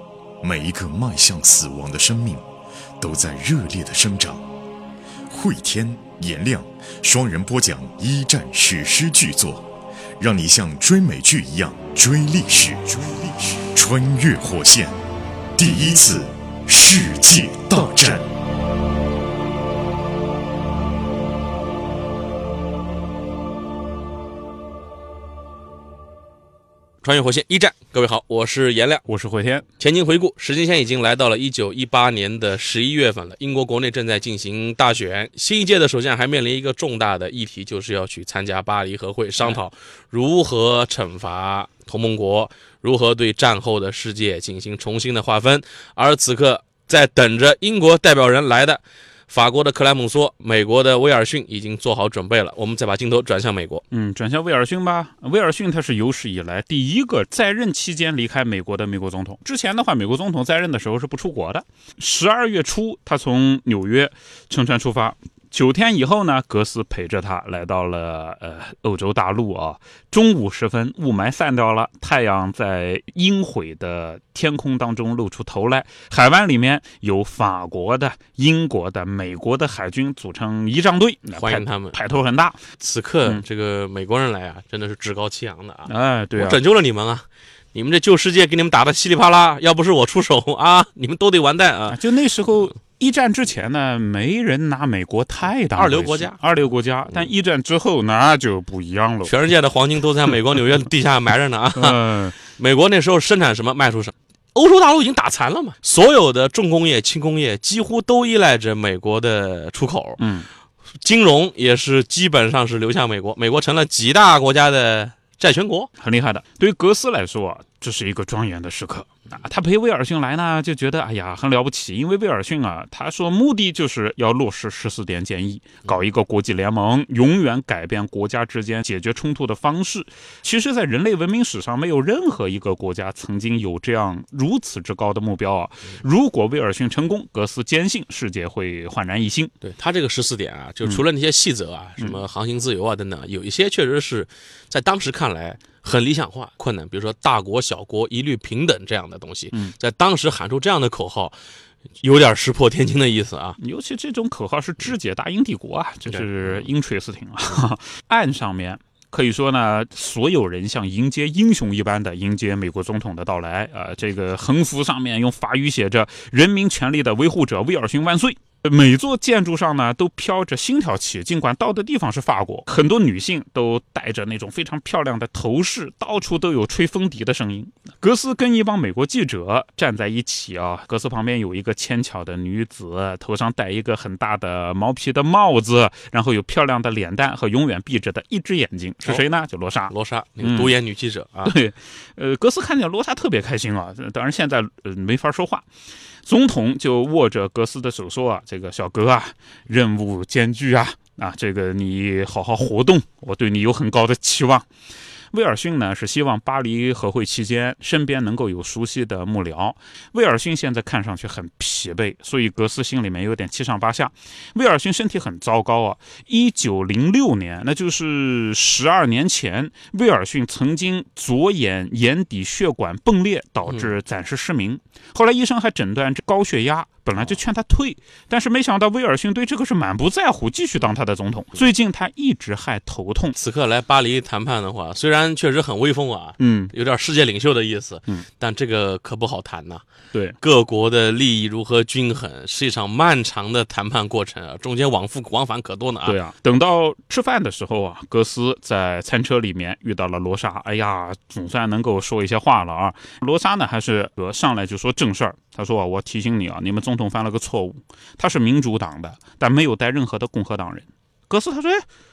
每一个迈向死亡的生命，都在热烈的生长。汇天、颜亮双人播讲一战史诗巨作，让你像追美剧一样追历史，追历史，穿越火线，第一次世界大战。穿越火线一战，各位好，我是颜亮。我是慧天。前情回顾，时间线已经来到了一九一八年的十一月份了。英国国内正在进行大选，新一届的首相还面临一个重大的议题，就是要去参加巴黎和会，商讨如何惩罚同盟国，如何对战后的世界进行重新的划分。而此刻，在等着英国代表人来的。法国的克莱姆梭，美国的威尔逊已经做好准备了。我们再把镜头转向美国，嗯，转向威尔逊吧。威尔逊他是有史以来第一个在任期间离开美国的美国总统。之前的话，美国总统在任的时候是不出国的。十二月初，他从纽约乘船出发。九天以后呢，格斯陪着他来到了呃欧洲大陆啊。中午时分，雾霾散掉了，太阳在阴晦的天空当中露出头来。海湾里面有法国的、英国的、美国的海军组成仪仗队，欢迎他们，派头很大。此刻这个美国人来啊，真的是趾高气扬的啊！哎，对啊，拯救了你们啊！你们这旧世界给你们打的稀里啪啦，要不是我出手啊，你们都得完蛋啊！就那时候。一战之前呢，没人拿美国太当二流国家，二流国家。但一战之后那就不一样了，全世界的黄金都在美国纽约地下埋着呢啊！嗯，美国那时候生产什么卖出什么，欧洲大陆已经打残了嘛，所有的重工业、轻工业几乎都依赖着美国的出口。嗯，金融也是基本上是流向美国，美国成了几大国家的债权国，很厉害的。对于格斯来说，这是一个庄严的时刻。啊，他陪威尔逊来呢，就觉得哎呀很了不起，因为威尔逊啊，他说目的就是要落实十四点建议，搞一个国际联盟，永远改变国家之间解决冲突的方式。其实，在人类文明史上，没有任何一个国家曾经有这样如此之高的目标啊。如果威尔逊成功，格斯坚信世界会焕然一新。对他这个十四点啊，就除了那些细则啊，什么航行自由啊等等，有一些确实是在当时看来。很理想化，困难，比如说大国小国一律平等这样的东西，在当时喊出这样的口号，有点石破天惊的意思啊。尤其这种口号是肢解大英帝国啊，就是 interesting 啊。岸上面可以说呢，所有人像迎接英雄一般的迎接美国总统的到来啊。这个横幅上面用法语写着“人民权利的维护者威尔逊万岁”。每座建筑上呢都飘着星条旗，尽管到的地方是法国，很多女性都戴着那种非常漂亮的头饰，到处都有吹风笛的声音。格斯跟一帮美国记者站在一起啊，格斯旁边有一个纤巧的女子，头上戴一个很大的毛皮的帽子，然后有漂亮的脸蛋和永远闭着的一只眼睛，是谁呢？就罗莎，罗莎，那个独眼女记者啊。对，呃，格斯看见罗莎特别开心啊，当然现在呃没法说话。总统就握着格斯的手说：“啊，这个小格啊，任务艰巨啊，啊，这个你好好活动，我对你有很高的期望。”威尔逊呢是希望巴黎和会期间身边能够有熟悉的幕僚。威尔逊现在看上去很疲惫，所以格斯心里面有点七上八下。威尔逊身体很糟糕啊！一九零六年，那就是十二年前，威尔逊曾经左眼眼底血管迸裂，导致暂时失明。后来医生还诊断这高血压。本来就劝他退，但是没想到威尔逊对这个是满不在乎，继续当他的总统。最近他一直还头痛。此刻来巴黎谈判的话，虽然确实很威风啊，嗯，有点世界领袖的意思，嗯，但这个可不好谈呐。对，各国的利益如何均衡，是一场漫长的谈判过程啊，中间往复往返可多呢啊。对啊，等到吃饭的时候啊，格斯在餐车里面遇到了罗莎，哎呀，总算能够说一些话了啊。罗莎呢，还是上来就说正事儿。他说：“我提醒你啊，你们总统犯了个错误，他是民主党的，但没有带任何的共和党人。”格斯他说：“哎，